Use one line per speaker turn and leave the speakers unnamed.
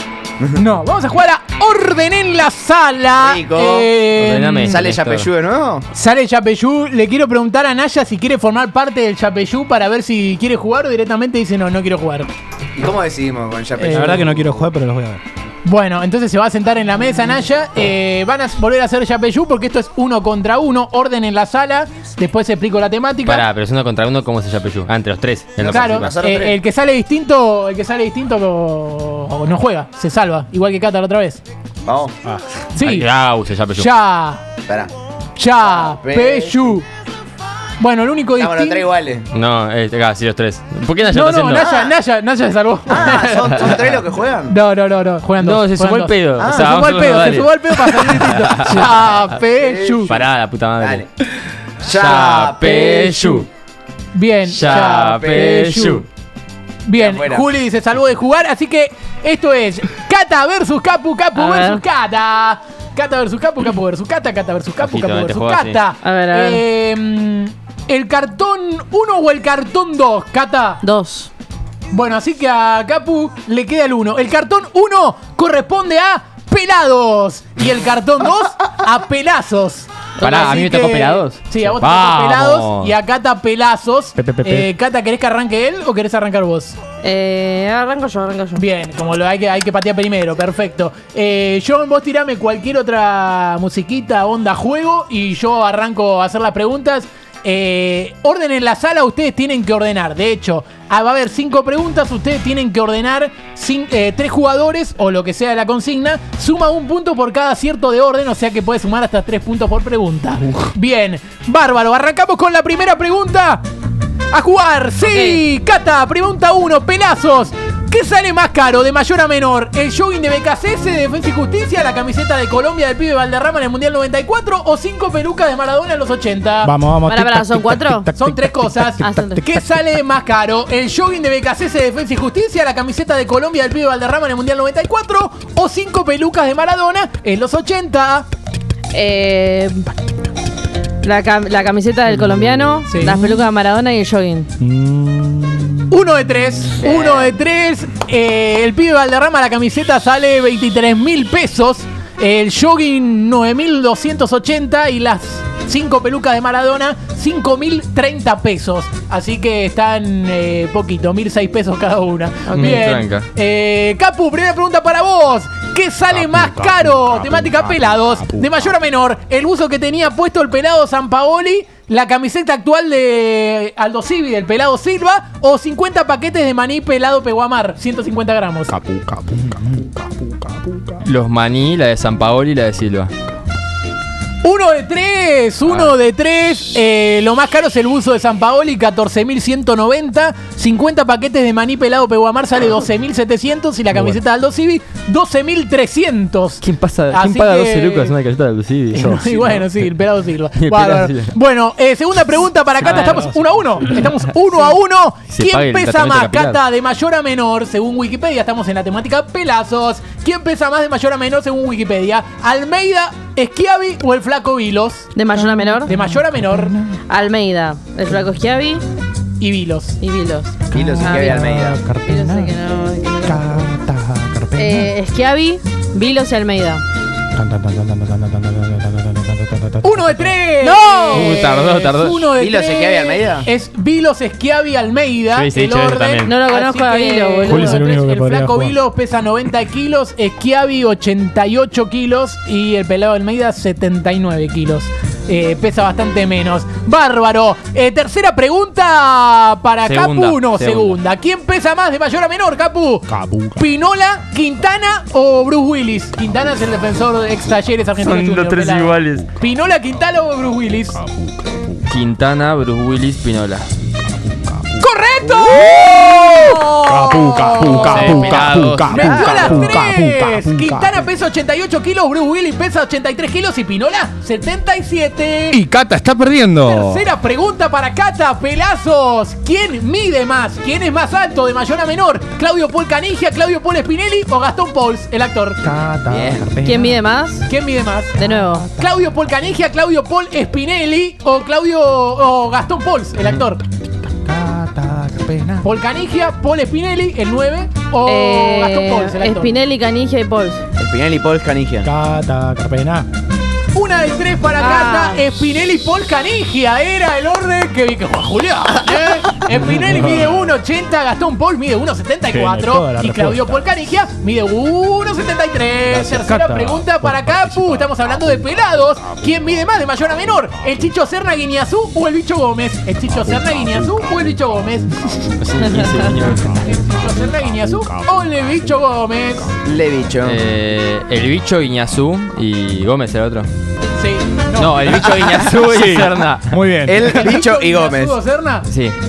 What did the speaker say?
No, vamos a jugar a Orden en la sala.
Rico.
Eh,
Ordename.
¿Sale
Néstor.
Yapeyú de nuevo?
Sale Yapeyú, le quiero preguntar a Naya si quiere formar parte del Yapeyú para ver si quiere jugar o directamente dice no, no quiero jugar.
¿Y cómo decidimos con Yapeyú?
Eh,
La verdad que no quiero jugar, pero los voy a ver.
Bueno, entonces se va a sentar en la mesa Naya. eh, van a volver a hacer Yapeyú porque esto es uno contra uno, orden en la sala. Después explico la temática.
Pará, pero es uno contra uno, ¿cómo se llama Peyú? Ah, entre los tres. en la
Claro,
participa.
Pasaron
eh,
tres.
el que sale distinto, el que sale distinto o- o no juega, se salva, igual que Qatar otra vez.
Vamos.
Sí,
Ah, uh, se llama Peyú.
ya,
Pará.
ya, Peyu. Bueno, el único
Estamos los tres
distinto.
iguales.
No, eh, acá, sí, los tres. ¿Por qué Naya
No,
está
no,
haciendo?
Naya, Naya, Naya se salvó.
Ah, ¿son, son tres los que juegan?
No, no, no, no, juegan
No,
dos.
se
juegan
sumó el
dos.
pedo.
Ah,
o
Se
sea,
sumó
vamos
al
a hacerlo,
pedo, se
dale.
sumó al pedo para salir distinto. Ya, Peyu.
Pará, la puta madre.
Dale.
Yapeyú.
Bien, ya,
Yapeyú.
Bien,
Afuera.
Juli se salvó de jugar, así que esto es Cata versus Capu, Capu
A
versus
ver.
Cata. Cata versus Capu, Capu versus Cata, Cata versus Capu,
Capito,
Capu
te
versus
este juego así.
Cata.
A ver, a ver.
Em, ¿El cartón 1 o el cartón 2, Cata?
Dos.
Bueno, así que a Capu le queda el 1. El cartón 1 corresponde a pelados y el cartón 2 a pelazos.
Pará,
Así
¿a mí me tocó pelados?
Sí, a vos
Vamos.
te tocó pelados y a Cata pelazos.
Pe, pe, pe, pe.
Eh, Cata, ¿querés que arranque él o querés arrancar vos?
Eh, arranco yo, arranco yo.
Bien, como lo hay que, hay que patear primero, perfecto. Eh, John, vos tirame cualquier otra musiquita, onda, juego y yo arranco a hacer las preguntas. Eh, orden en la sala, ustedes tienen que ordenar. De hecho, ah, va a haber cinco preguntas, ustedes tienen que ordenar cin- eh, tres jugadores o lo que sea la consigna. Suma un punto por cada acierto de orden, o sea que puede sumar hasta tres puntos por pregunta. Bien, bárbaro, arrancamos con la primera pregunta. A jugar, sí, Cata, pregunta uno, pelazos. ¿Qué sale más caro, de mayor a menor? ¿El jogging de BKCS de Defensa y Justicia, la camiseta de Colombia del pibe Valderrama en el Mundial 94 o cinco pelucas de Maradona en los 80?
Vamos, vamos.
Pará,
tic,
pará,
tac,
¿son
tic,
cuatro?
tac, tic, tac,
Son
tic,
tres
tac, tic,
cosas.
tac,
Ah, son
tic,
tres.
¿Qué
tac,
sale más caro? ¿El jogging de BKCS de Defensa y Justicia, la camiseta de Colombia del pibe Valderrama en el Mundial 94 o cinco pelucas de Maradona en los 80?
Eh, la, cam- la camiseta del colombiano,
Sí.
las pelucas de Maradona y el jogging.
Uno de tres, uno de tres. Eh, el pibe Valderrama, la camiseta sale 23 mil pesos. El jogging 9.280 y las cinco pelucas de Maradona 5.030 pesos. Así que están eh, poquito, 1.006 pesos cada una.
Mm,
Bien.
tranca.
Eh, Capu, primera pregunta para vos. ¿Qué sale más caro? Temática pelados. de mayor a menor. El buzo que tenía puesto el pelado San Paoli. La camiseta actual de Aldo Civi, del pelado Silva. O 50 paquetes de maní pelado Peguamar. 150 gramos.
Los maní, la de San Paolo y la de Silva.
Uno de tres, uno de tres. Eh, lo más caro es el buzo de San Paoli, 14.190. 50 paquetes de maní pelado Peguamar sale 12.700. Y la camiseta de Aldo Civi, 12.300.
¿Quién, pasa,
Así
¿quién paga
que-
12 lucas en una calleta de Lucidi?
Sí, bueno, sí, el pelado Silva.
El pelado
Bárbaro.
Silva.
Bueno, eh, segunda pregunta para Cata. Estamos 1 a 1. Estamos 1 a 1.
Se paga
¿Quién
el
pesa
tratamiento
más,
capilar.
Cata, de mayor a menor? Según Wikipedia, estamos en la temática pelazos. ¿Quién pesa más de mayor a menor según Wikipedia? ¿Almeida, Esquiavi o el Flaco Vilos?
De mayor a menor,
De mayor a menor
Almeida, el flaco Schiavi
y Vilos.
y Vilos.
Y los
Ah,
Esquiavi
bien.
Almeida.
tac.
Vilos
Carpena,
sé que no- que no-
cata, carpena.
Eh, Schiavi, Vilos y Almeida.
Tan, tan, tan, tan, tan, tan, tan, tan, tan, tan, tan, tan, tan, tan, tan, tan.
¡Uno de tres!
¡No!
Uh, tardó, tardó.
Uno de
¿Vilos,
tres.
Esquiavi, Almeida?
Es Vilos, Esquiavi, Almeida.
Yo hubiese
el
dicho eso
orden.
también.
No lo conozco a
Así que,
Vilo, boludo.
Juli es el único que
el
podría
flaco
jugar.
Vilo pesa 90 kilos, Esquiavi 88 kilos y el pelado Almeida 79 kilos. Eh, pesa bastante menos. Bárbaro. Eh, tercera pregunta para
Segunda,
Capu. No, segunda.
segunda.
¿Quién pesa más de mayor a menor, Capu?
Cabu, cabu.
¿Pinola, Quintana o Bruce Willis? Quintana es el defensor de ex talleres argentino.
Son los
Junior,
tres
pelado.
iguales.
¿Pinola, Quintana o Bruce Willis?
Quintana, Bruce Willis, Pinola.
¡Correcto! Oh. ¡Reto!
Uh. Puca, puca, puca,
Desesperados.
puca,
Metió
puca,
las
puca, puca,
tres.
puca.
Quintana pesa 88 kilos, Bruce Willis pesa 83 kilos y Pinola 77.
Y Cata está perdiendo.
Tercera pregunta para Cata, pelazos. ¿Quién mide más? ¿Quién es más alto, de mayor a menor? ¿Claudio Paul Canigia, Claudio Paul Spinelli o Gastón Pauls, el actor?
Cata,
Bien.
Carpena.
¿Quién mide más?
¿Quién mide más?
De nuevo.
¿Claudio Paul Canigia, Claudio Paul Spinelli o Claudio o Gastón Pauls, el actor?
Cata, Carpena.
Paul Canigia, Paul Spinelli, el 9 o
Eh,
Gastón Pauls, el actor.
Spinelli, Canigia y Pauls.
Espinel y Paul Canigian.
Cata, Carpena.
Una de tres para
Ah.
Cata, Spinelli Paul Canigia. Era el orden que vi que Juan Julián. ¿eh? Spinelli mide 1,80, Gastón Paul mide
Genio, toda
1,74
la
y Claudio Paul Canigia mide 1,73. Tercera
Cata,
pregunta para
por
Capu. Estamos hablando de pelados. ¿Quién mide más, de mayor a menor? ¿El Chicho Serna Guiñazú o el Bicho Gómez? ¿El Chicho Serna Guiñazú o el Bicho Gómez? ¿El Chicho Serna Guiñazú o el Bicho Gómez?
Le bicho.
Eh, el bicho Iñazú y Gómez el otro.
Sí.
No, el bicho Iñazú y Serna.
Muy bien.
El bicho y Gómez.
Guiñazú o Serna?
Sí.